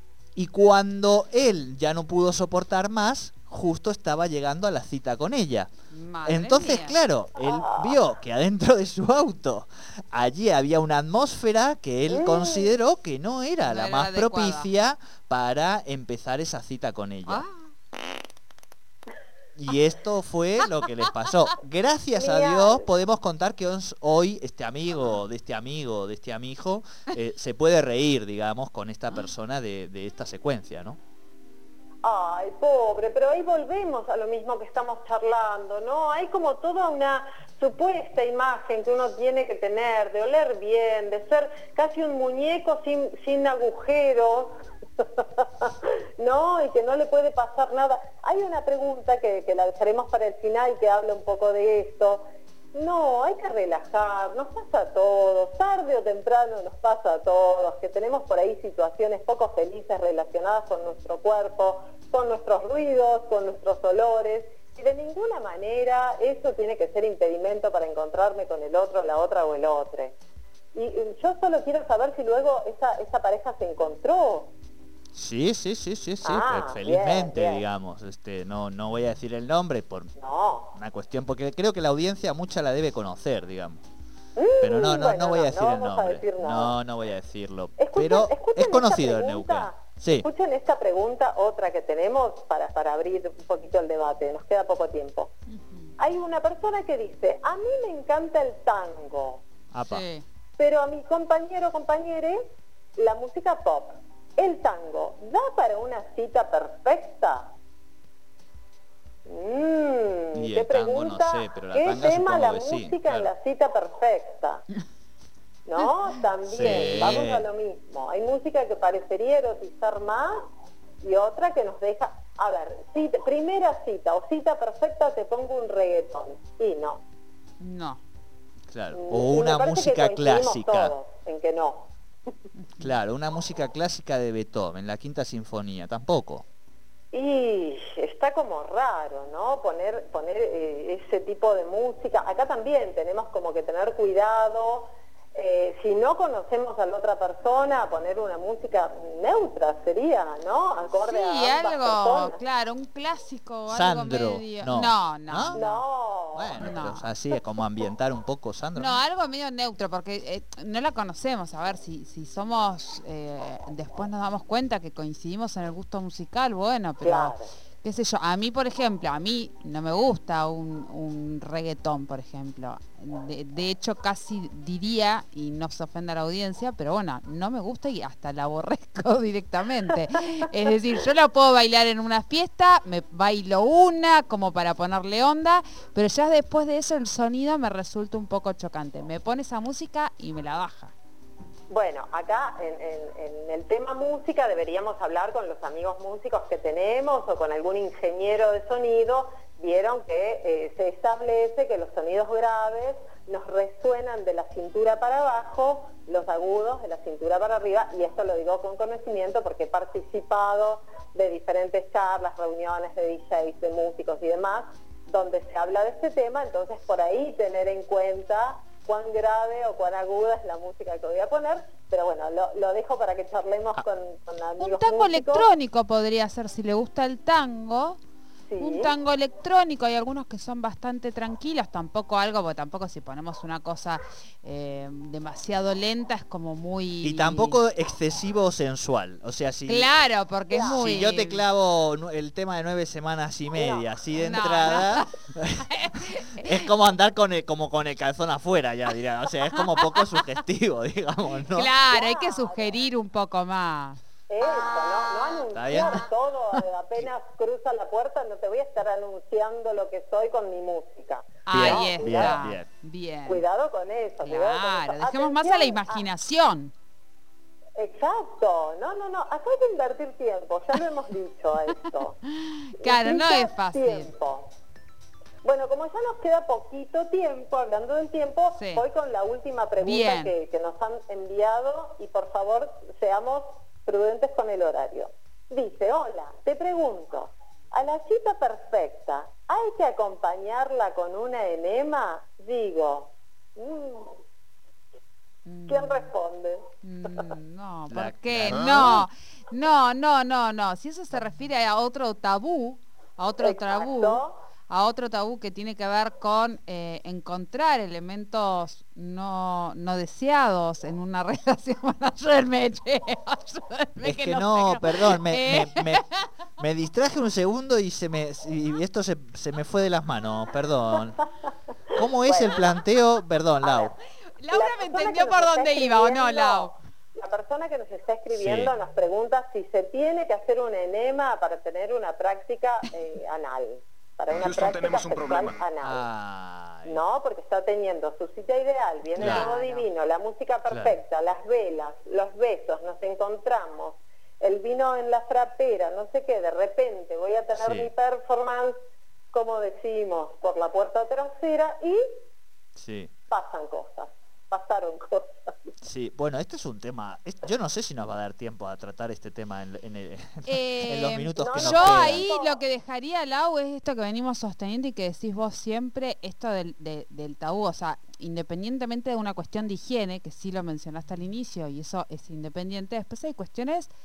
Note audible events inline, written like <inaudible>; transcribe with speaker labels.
Speaker 1: Y cuando él ya no pudo soportar más, justo estaba llegando a la cita con ella.
Speaker 2: Madre
Speaker 1: Entonces,
Speaker 2: mía.
Speaker 1: claro, él vio que adentro de su auto allí había una atmósfera que él
Speaker 3: Mm.
Speaker 1: consideró que no era
Speaker 2: No
Speaker 1: la
Speaker 2: era
Speaker 1: más
Speaker 2: adecuada.
Speaker 1: propicia para empezar esa cita con ella.
Speaker 2: Ah,
Speaker 1: Y esto fue lo que les pasó. Gracias a. Dios podemos contar que hoy este amigo, de este amigo, de este amigo, eh, se puede reír, digamos, con esta persona de, de esta secuencia, ¿no?
Speaker 3: Ay, pobre, pero ahí volvemos a lo mismo que estamos charlando, ¿no? Hay como toda una supuesta imagen que uno tiene que tener, de oler bien, de ser casi un muñeco sin, sin agujeros, <laughs> no, y que no le puede pasar nada. Hay una pregunta que, que la dejaremos para el final que habla un poco de esto. No, hay que relajar, nos pasa a todos, tarde o temprano nos pasa a todos, que tenemos por ahí situaciones poco felices relacionadas con nuestro cuerpo, con nuestros ruidos, con nuestros olores, y de ninguna manera eso tiene que ser impedimento para encontrarme con el otro, la otra o el otro. Y yo solo quiero saber si luego esa pareja se encontró.
Speaker 1: Sí, sí, sí, sí, sí,
Speaker 3: Ah,
Speaker 1: fe- felizmente,
Speaker 3: bien, bien.
Speaker 1: digamos. Este, no, no voy a decir el nombre por
Speaker 3: No.
Speaker 1: una cuestión, porque creo que la audiencia mucha la debe conocer, digamos. Pero no, no,
Speaker 3: bueno,
Speaker 1: no voy a decir
Speaker 3: no
Speaker 1: el nombre.
Speaker 3: decir.
Speaker 1: No, no voy a decirlo.
Speaker 3: Escuchen-
Speaker 1: Pero
Speaker 3: escuchen
Speaker 1: es conocido en
Speaker 3: pregunta,
Speaker 1: Neuquén. Sí.
Speaker 3: Escuchen esta pregunta, otra que tenemos para, para abrir un poquito el debate, nos queda poco tiempo. Hay una persona que dice, a mí me encanta el tango,
Speaker 1: Apa.
Speaker 2: Sí.
Speaker 3: pero a mi compañero o compañere la música pop. ¿El tango da para una cita perfecta? Mm,
Speaker 1: Y
Speaker 3: qué
Speaker 1: el tango no
Speaker 3: pregunta,
Speaker 1: sé, pero la
Speaker 3: ¿qué
Speaker 1: tanga
Speaker 3: tema la
Speaker 1: sí,
Speaker 3: música en la cita perfecta? <laughs> ¿No? También,
Speaker 1: Sí.
Speaker 3: vamos a lo mismo. Hay música que parecería erotizar más y otra que nos deja... A ver, cita- primera cita o cita perfecta te pongo un reggaetón. Y no.
Speaker 2: No.
Speaker 1: Claro.
Speaker 3: Mm,
Speaker 1: O una música clásica.
Speaker 3: todos en que no.
Speaker 1: Claro, una música clásica de Beethoven, la quinta sinfonía, tampoco.
Speaker 3: Y está como raro, ¿no? Poner, poner eh, ese tipo de música. Acá también tenemos como que tener cuidado. Eh, si no conocemos a la otra persona, poner una música neutra sería, ¿no? Acorde
Speaker 2: Sí,
Speaker 3: a ambas
Speaker 2: algo,
Speaker 3: personas.
Speaker 2: claro, un clásico,
Speaker 1: Sandro,
Speaker 2: algo medio...
Speaker 1: no.
Speaker 2: no, no.
Speaker 1: No. Bueno,
Speaker 2: No.
Speaker 1: pero así es como ambientar un poco, Sandro.
Speaker 2: No, algo medio neutro, porque eh, no la conocemos. A ver, si, si somos, eh, después nos damos cuenta que coincidimos en el gusto musical, bueno, pero
Speaker 3: Claro.
Speaker 2: Qué sé yo. A mí, por ejemplo, a mí no me gusta un, un reggaetón, por ejemplo. De, hecho, casi diría, y no se ofenda a la audiencia, pero bueno, no me gusta y hasta la aborrezco <laughs> directamente. Es decir, yo la puedo bailar en una fiesta, me bailo una como para ponerle onda, pero ya después de eso el sonido me resulta un poco chocante. Me pone esa música y me la baja.
Speaker 3: Bueno, acá en, el tema música deberíamos hablar con los amigos músicos que tenemos o con algún ingeniero de sonido. Vieron que eh, se establece que los sonidos graves nos resuenan de la cintura para abajo, los agudos de la cintura para arriba, y esto lo digo con conocimiento porque he participado de diferentes charlas, reuniones de DJs, de músicos y demás, donde se habla de este tema, entonces por ahí tener en cuenta cuán grave o cuán aguda es la música que voy a poner, pero bueno, lo, lo dejo para que charlemos con, con amigos
Speaker 2: Un tango
Speaker 3: músicos.
Speaker 2: electrónico podría ser, si le gusta el tango.
Speaker 3: Sí.
Speaker 2: Un tango electrónico, hay algunos que son bastante tranquilos, tampoco algo, porque tampoco si ponemos una cosa eh, demasiado lenta es como muy...
Speaker 1: Y tampoco excesivo o sensual. O sea, si,
Speaker 2: Claro, porque es muy...
Speaker 1: si yo te clavo el tema de nueve semanas y media, así de
Speaker 2: No,
Speaker 1: entrada, <laughs> es como andar con el, como con el calzón afuera, ya diría. O sea, es como poco sugestivo, <laughs> digamos, ¿no?
Speaker 2: Claro, hay que sugerir un poco más.
Speaker 3: Eso, no, no
Speaker 1: ¿Está bien?
Speaker 3: anunciar todo, <laughs> apenas cruza la puerta, no te voy a estar anunciando lo que soy con mi música.
Speaker 2: Ahí
Speaker 1: bien,
Speaker 2: está.
Speaker 1: bien.
Speaker 2: Bien.
Speaker 3: Cuidado con eso. cuidado con
Speaker 2: Claro,
Speaker 3: eso.
Speaker 2: dejemos más a la imaginación.
Speaker 3: Exacto, no, no, no, acá hay que invertir tiempo, ya lo hemos dicho a esto. <laughs>
Speaker 2: Claro, no es fácil.
Speaker 3: tiempo. Bueno, como ya nos queda poquito tiempo, hablando del tiempo,
Speaker 2: Sí.
Speaker 3: voy con la última pregunta que nos han enviado y por favor seamos prudentes con el horario. Dice, hola, te pregunto, a la cita perfecta, ¿hay que acompañarla con una enema? Digo, mm, ¿quién responde?
Speaker 2: Mm, No, ¿por qué? No, no, no, no, no. Si eso se refiere a otro tabú, a otro tabú,
Speaker 3: Exacto.
Speaker 2: A otro tabú que tiene que ver con eh, encontrar elementos no, no deseados en una <laughs> relación. Ayúdenme, che, ayúdenme
Speaker 1: Es que no, perdón, me,
Speaker 2: Eh,
Speaker 1: me- me- me distraje un segundo y se me y esto se, se me fue de las manos, perdón. ¿Cómo es el planteo? Perdón, Lau.
Speaker 2: Laura
Speaker 3: La
Speaker 2: me
Speaker 3: persona
Speaker 2: entendió
Speaker 3: que
Speaker 2: por
Speaker 3: nos está
Speaker 2: dónde iba, ¿o no,
Speaker 3: escribiendo-
Speaker 2: Lau?
Speaker 3: La persona que nos está escribiendo
Speaker 1: Sí.
Speaker 3: nos pregunta si se tiene que hacer un enema para tener una práctica eh, anal. Para una
Speaker 4: Houston,
Speaker 3: práctica
Speaker 4: tenemos un
Speaker 3: sexual
Speaker 4: problema.
Speaker 3: anal.
Speaker 1: Ay,
Speaker 3: No, porque está teniendo su cita ideal, viene
Speaker 2: Claro.
Speaker 3: todo divino, la música perfecta, las velas, los besos, nos encontramos el vino en la frapera, no sé qué, de repente voy a tener
Speaker 1: Sí.
Speaker 3: mi performance, como decimos, por la puerta trasera y
Speaker 1: Sí.
Speaker 3: pasan cosas, pasaron cosas.
Speaker 1: Sí, bueno, este es un tema. es- yo no sé si nos va a dar tiempo a tratar este tema en, en el-
Speaker 2: Eh,
Speaker 1: en los minutos que
Speaker 3: no,
Speaker 1: nos
Speaker 2: Yo
Speaker 1: quedan.
Speaker 2: ahí lo que dejaría, Lau, es esto que venimos sosteniendo y que decís vos siempre, esto del, de- del tabú, o sea, independientemente de una cuestión de higiene, que sí lo mencionaste al inicio y eso es independiente, después hay cuestiones